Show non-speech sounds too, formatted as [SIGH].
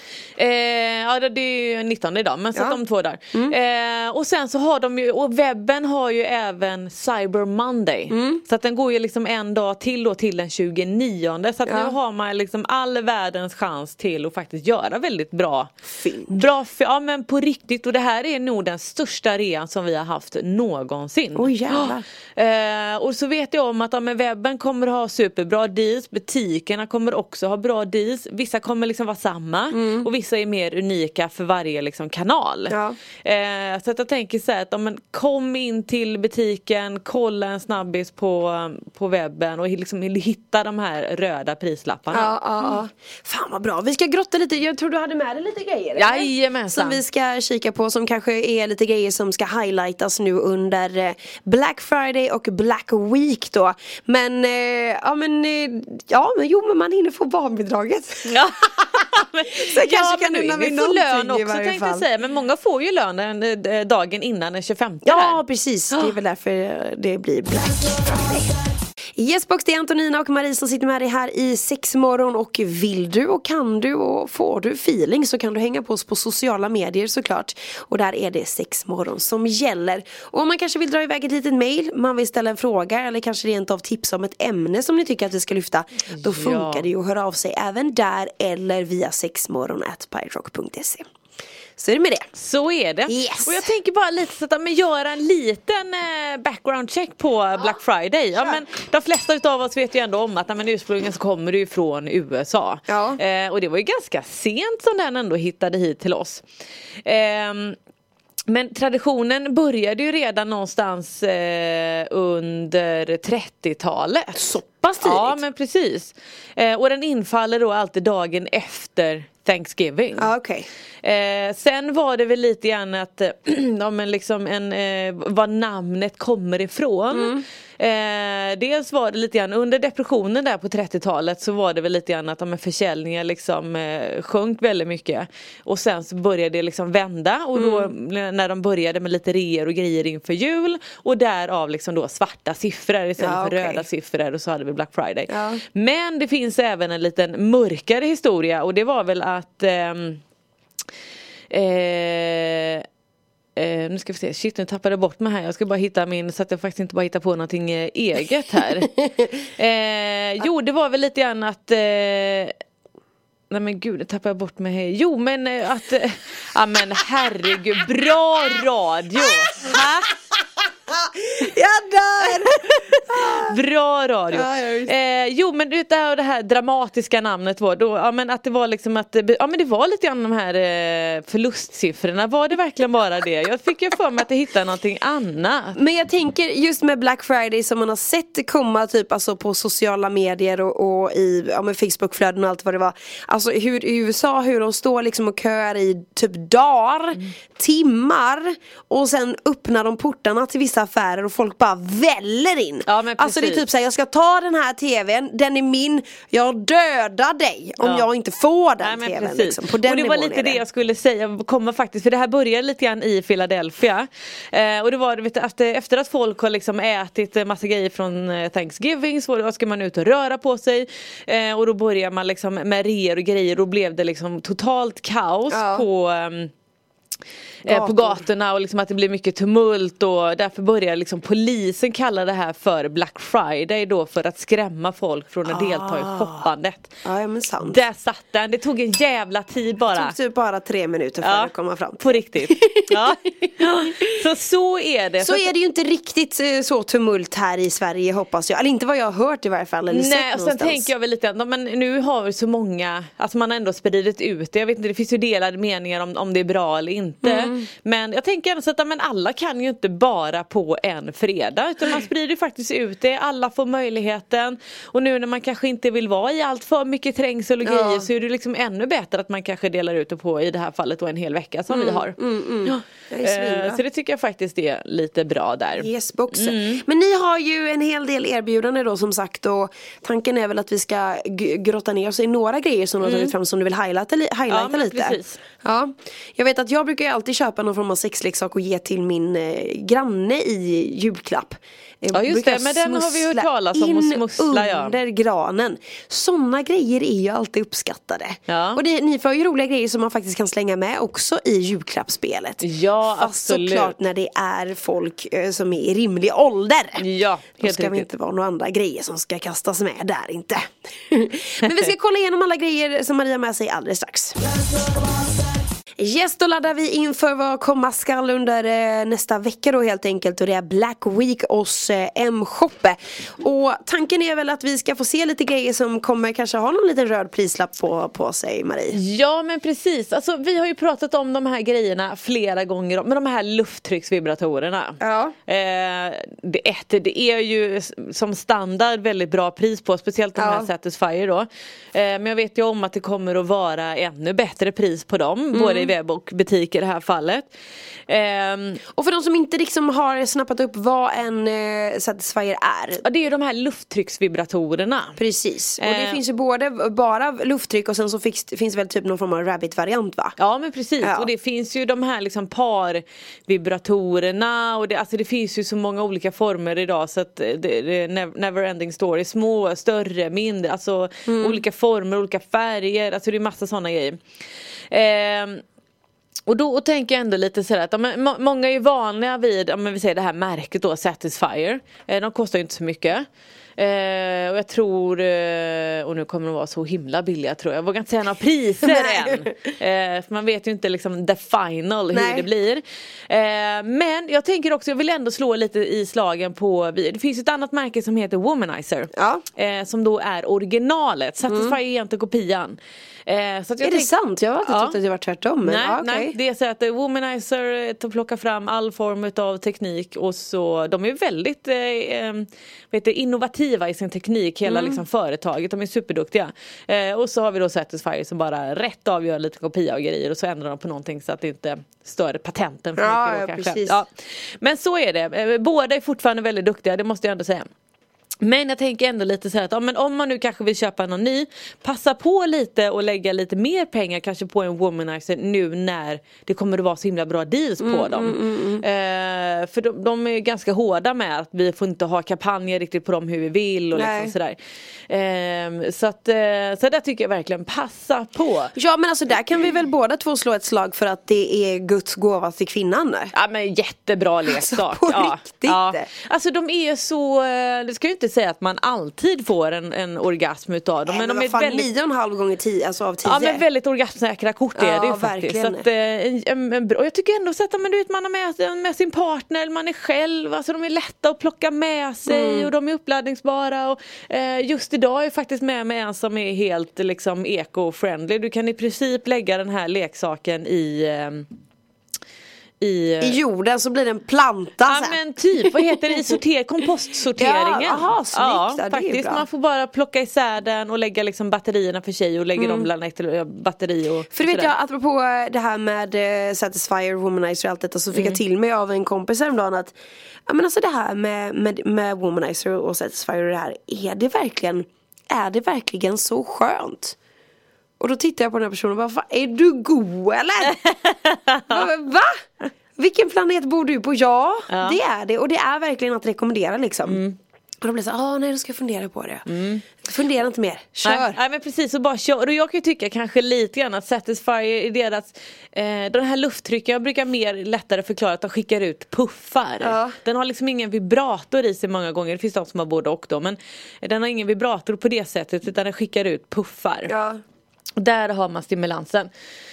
Eh, ja det- det är ju 19 idag men så Ja. Mm. att om två dagar. Eh, och sen så har de ju, och webben har ju även Cyber Monday. Mm. Så att den går ju liksom en dag till då till den 29 så att Ja. nu har man liksom all världens chans till att faktiskt göra väldigt bra Fynd. Bra, för, ja men på riktigt och det här är nog den största rean som vi har haft någonsin. Oj, jävlar. Ja. [GASPS] eh, och så vet jag om att ja, men webben kommer ha superbra deals, butikerna kommer också ha bra deals. Vissa kommer liksom vara samma och vissa är mer unika för varje liksom, kanal. Mm. Ja. Eh, så att jag tänker så här att ja, men kom in till butiken, kolla en snabbis på, på webben och liksom hitta de här röda prislapparna. Ja, ja, ja. Mm. Fan vad bra, vi ska grotta lite, jag tror du hade med dig lite grejer eller? Jajamensan. Som vi ska kika på som kanske är lite grejer som ska highlightas nu under eh, Black Friday och Black Week då Men, eh, ja men, eh, ja men jo men man hinner få [LAUGHS] barnbidraget [LAUGHS] Ja. Men- Så kanske kan men unna mig vi får någonting lön i också varje tänkte fall. jag säga. Men många får ju lönen eh, dagen innan den 25 Ja där. precis, det är väl därför det blir Black Friday Yes box, det är Antonina och Marie som sitter med dig här i sex morgon och vill du och kan du och får du feeling så kan du hänga på oss på sociala medier såklart och där är det sex morgon som gäller och om man kanske vill dra iväg ett litet mail, man vill ställa en fråga eller kanske rent av tipsa om ett ämne som ni tycker att vi ska lyfta då funkar det ju att höra av sig även där eller via sexmorgon at piraterock.se. Så är det med det. Så är det. Yes. Och jag tänker bara lite så att ja, men göra en liten eh, background check på Black Friday. Ja, men de flesta utav oss vet ju ändå om att ja, men ursprungligen så kommer det ju från USA. Ja. Eh, och det var ju ganska sent som den ändå hittade hit till oss. Ehm, Men traditionen började ju redan någonstans eh, under 30-talet. Så pass tidigt? Ja men precis. Eh, och den infaller då alltid dagen efter Thanksgiving. Ja okej. Eh, sen var det väl lite grann att eh, [CLEARS THROAT] ja, men liksom en, eh, var namnet kommer Mm. ifrån. Eh, dels var det lite grann under depressionen där på 30-talet så var det väl lite grann att ja, men försäljningen liksom eh, sjönk väldigt mycket. Och sen så började det liksom vända och då Mm. n- när de började med lite reor och grejer inför jul och därav liksom då svarta siffror istället Ja, för okej. röda siffror och så hade vi Black Friday. Ja. Men det finns även en liten mörkare historia och det var väl att ehm, Eh, Eh, nu ska vi se, shit nu tappade jag bort mig här. Jag ska bara hitta min, så att jag faktiskt inte bara hittar på någonting eh, eget här. eh, jo det var väl lite grann att eh, Nej men gud, nu tappade jag bort mig. här. Jo men eh, att... eh, Ja men herregud, bra radio! Ha? Jag dör! [LAUGHS] Bra radio! Ja, ja, visst. eh, jo men det här, det här dramatiska namnet var då, ja men att det var liksom att, eh, ja men det var lite grann de här eh, förlustsiffrorna, var det verkligen bara det? Jag fick ju för mig att jag hittade någonting annat. Men jag tänker just med Black Friday som man har sett komma typ alltså på sociala medier och, och i ja, men Facebookflöden och allt vad det var. Alltså hur i USA hur de står liksom och köar i typ dagar, Mm. timmar och sen öppnar de portarna till vissa affärer och folk bara väller in. Ja, men alltså det är precis. typ såhär, jag ska ta den här tvn, den är min, jag dödar dig om Ja. jag inte får Nej, den men tvn. precis. Liksom. På den och det var nivån lite är det jag skulle säga, komma faktiskt, för det här började lite grann i Philadelphia. Eh, och det var du vet, att eh, efter att folk har liksom ätit eh, massa grejer från eh, Thanksgiving så var det, "Vad ska man ut och röra på sig. Eh, och då börjar man liksom med reor och grejer och blev det liksom totalt kaos Ja. på ehm, eh, på Gator. gatorna och liksom att det blir mycket tumult och därför börjar liksom polisen kalla det här för Black Friday då för att skrämma folk från att delta Ah. i shoppandet. Ja, ja men sant. Där satt den, det tog en jävla tid Det bara. tog typ bara tre minuter för Ja, att komma fram till. [LAUGHS] På riktigt. Ja. Så så är det. Så är det ju inte riktigt eh, så tumult här i Sverige hoppas jag. Eller inte vad jag har hört i varje fall. Eller Nej, sett och sen någonstans. tänker jag väl lite att ja, men nu har vi så många, alltså man har ändå spridit ut det. Jag vet inte, det finns ju delade meningar om, om det är bra eller inte. Mm. Men jag tänker ändå så att ja, men alla kan ju inte bara på en fredag. Utan man sprider ju faktiskt ut det, alla får möjligheten. Och nu när man kanske inte vill vara i allt för mycket trängsel och grejer så är det liksom ännu bättre att man kanske delar ut det på i det här fallet då en hel vecka som Mm, vi har. Ja. Det är svinbra. Eh, Så det tycker jag faktiskt är lite bra där. Yes, boxen. Mm. Men ni har ju en hel del erbjudanden då som sagt och tanken är väl att vi ska g- grotta ner oss i några grejer som du har tagit fram som du vill highlighta, li- highlighta Mm. Ja, men lite. precis. Ja, jag vet att jag brukar ju alltid köpa någon form av sexleksak och ge till min eh, granne i julklapp. Eh, Ja, just brukar det, men den har vi hört smussla talas om och in smussla, ja. under granen. Sådana grejer är ju alltid uppskattade. Ja. Och det, ni får ju roliga grejer som man faktiskt kan slänga med också i julklappsspelet. Ja, Fast absolut. såklart när det är folk eh, som är i rimlig ålder. Ja, Då helt ska vi riktigt. inte vara några andra grejer som ska kastas med där [LAUGHS] inte. Men vi ska kolla igenom alla grejer som Maria har med sig alldeles strax. Yes, då laddar vi inför vad komma skall under eh, nästa vecka då helt enkelt och det är Black Week hos eh, M-shoppe. Och tanken är väl att vi ska få se lite grejer som kommer kanske ha någon liten röd prislapp på, på sig Marie. Ja men precis, alltså, vi har ju pratat om de här grejerna flera gånger om- men de här lufttrycksvibratorerna. Ja. Eh, det, ett, det är ju s- som standard väldigt bra pris på, speciellt de Ja. här Satisfyer då. Eh, men jag vet ju om att det kommer att vara ännu bättre pris på dem, Mm. både i webb och butik i det här fallet. Ehm, Och för de som inte liksom har snappat upp vad en eh, Satisfyer är. ja, det är ju de här lufttrycksvibratorerna. Precis, och det Eh. finns ju både bara lufttryck och sen så finns, finns väl typ någon form av rabbit-variant va? Ja men precis Ja. och det finns ju de här liksom parvibratorerna och det, alltså det finns ju så många olika former idag så att eh, det, det är nev- never ending story. Små, större, mindre, alltså Mm. olika former, olika färger, alltså det är massa sådana grejer. Ehm, och då och tänker jag ändå lite sådär att ja, men, må, många är ju vana vid, ja, men vi säger det här märket då, Satisfyer. Eh, de kostar ju inte så mycket. Eh, och jag tror, eh, och nu kommer de vara så himla billiga tror jag. Jag vågar inte säga några [LAUGHS] priser Nej. än. [LAUGHS] Eh, för man vet ju inte liksom the final Nej. hur det blir. Eh, men jag tänker också, jag vill ändå slå lite i slagen på, vi- det finns ju ett annat märke som heter Womanizer. Ja. Mm. Eh, som då är originalet, Satisfyer är egentligen kopian. Eh, så att jag är det tänk- sant? Jag har alltid Ja. trott att det var tvärtom. Men, Nej, ja, okej. nej, det är så att eh, Womanizer eh, tar- plockar fram all form av teknik och så de är väldigt eh, eh, vet du, innovativa i sin teknik, Mm. hela liksom, företaget, de är superduktiga. Eh, och så har vi då Satisfyer som bara rätt av gör lite kopia och grejer och så ändrar de på någonting så att det inte stör patenten för Ja, mycket. Då, ja, kanske. precis. Ja. Men så är det, Eh, båda är fortfarande väldigt duktiga, det måste jag ändå säga. Men jag tänker ändå lite så här att ja, men om man nu kanske vill köpa någon ny Passa på lite och lägga lite mer pengar kanske på en womanizer nu när det kommer att vara så himla bra deals på Mm, dem. Eh, för de, de är ju ganska hårda med att vi får inte ha kampanjer riktigt på dem hur vi vill och Nej. liksom sådär. Eh, så att, eh, så där tycker jag verkligen passa på. Ja men alltså där kan vi väl båda två slå ett slag för att det är Guds gåva till kvinnan. Ja men jättebra leksak. Alltså, på ja. riktigt. Ja. Alltså de är så, eh, det ska ju inte säga att man alltid får en, en orgasm utav dem. Men, de är vad fan, väldigt nio och en halv gånger tio, alltså av tio. Ja men väldigt orgasmsäkra kort är Ja, det ju faktiskt. Så verkligen. att, eh, en, en, en, bra- och jag tycker ändå så att ja, men du vet, man har med, sig- med sin partner, man är själv, alltså de är lätta att plocka med sig Mm. och de är uppladdningsbara. Och, eh, just idag är jag faktiskt med mig en som är helt liksom eco-friendly. Du kan i princip lägga den här leksaken i eh, i, eh, I jorden så blir det en planta Ja sen. men typ, [LAUGHS] vad heter det, i sorter, kompostsorteringen. Alltså, Ja, aha, snyggt. Ja, det är faktiskt. bra. Man får bara plocka isär den och lägga liksom batterierna för sig och lägga dem bland ett eh, batteri och Mm. För det vet sådär. jag, apropå det här med eh, Satisfyer, Womanizer och allt detta så fick Mm. jag till mig av en kompis häromdagen att ja, men alltså det här med, med, med Womanizer och Satisfyer och det här, är det verkligen, är det verkligen så skönt? Och då tittar jag på den här personen och bara, "Fan, är du go [LAUGHS] eller? Jag bara, Va? Vilken planet bor du på? Ja, det är det och det är verkligen att rekommendera liksom. Mm. Och då blir det så, ah, nej då ska jag fundera på det. Fundera inte mer, kör. Nej, nej men precis, och bara kör. Och jag kan ju tycka kanske lite grann att Satisfyer i deras, eh, den här lufttrycken, jag brukar mer lättare förklara att de skickar ut puffar. Ja. Den har liksom ingen vibrator i sig många gånger, det finns de som har både och då men den har ingen vibrator på det sättet utan den skickar ut puffar. Ja. Och Där har man stimulansen.